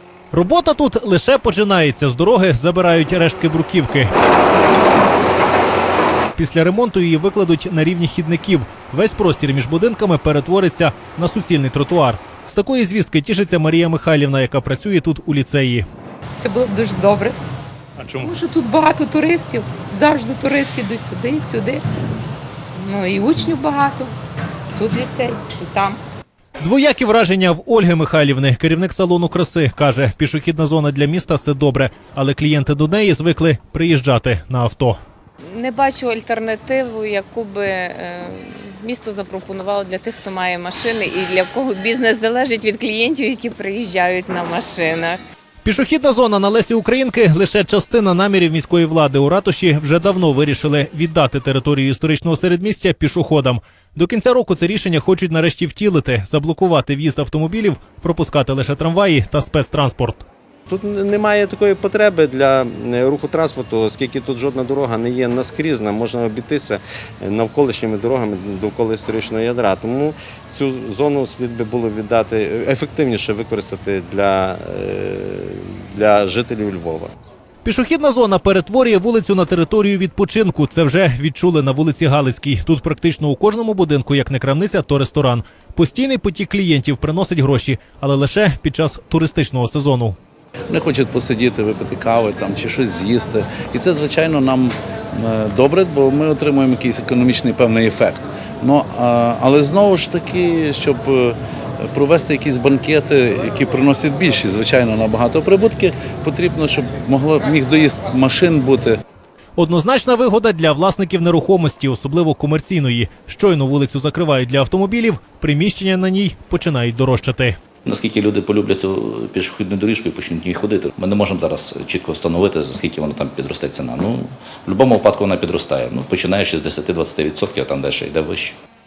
Робота тут лише починається. З дороги забирають рештки бруківки. Після ремонту її викладуть на рівні хідників. Весь простір між будинками перетвориться на суцільний тротуар. З такої звістки тішиться Марія Михайлівна, яка працює тут у ліцеї. Це було б дуже добре. А чому? Тому що тут багато туристів, завжди туристи йдуть туди, сюди. Ну і учнів багато. Тут ліцей, і там. Двоякі враження в Ольги Михайлівни, керівник салону краси, каже, пішохідна зона для міста це добре, але клієнти до неї звикли приїжджати на авто. Не бачу альтернативу, яку би е, місто запропонувало для тих, хто має машини, і для кого бізнес залежить від клієнтів, які приїжджають на машинах. Пішохідна зона на Лесі Українки лише частина намірів міської влади. У ратуші вже давно вирішили віддати територію історичного середмістя пішоходам. До кінця року це рішення хочуть нарешті втілити, заблокувати в'їзд автомобілів, пропускати лише трамваї та спецтранспорт. Тут немає такої потреби для е, руху транспорту, оскільки тут жодна дорога не є наскрізна, можна обійтися е, навколишніми дорогами довкола історичного ядра. Тому цю зону слід би було віддати е, ефективніше використати для, для жителів Львова. Пішохідна зона перетворює вулицю на територію відпочинку. Це вже відчули на вулиці Галицькій. Тут практично у кожному будинку, як не крамниця, то ресторан. Постійний потік клієнтів приносить гроші, але лише під час туристичного сезону. Вони хочуть посидіти, випити кави там чи щось з'їсти. І це, звичайно, нам е, добре, бо ми отримуємо якийсь економічний певний ефект. Ну, а, але знову ж таки, щоб е, провести якісь банкети, які приносять більші, звичайно, набагато прибутки, потрібно, щоб могло міг доїзд машин бути. Однозначна вигода для власників нерухомості, особливо комерційної. Щойно вулицю закривають для автомобілів, приміщення на ній починають дорожчати. Наскільки люди полюблять цю пішохідну доріжку і почнуть в ній ходити, ми не можемо зараз чітко встановити, за скільки воно там підросте ціна. Ну, в будь-якому випадку вона підростає. Ну, починаючи з 10-20%, а там далі йде вище.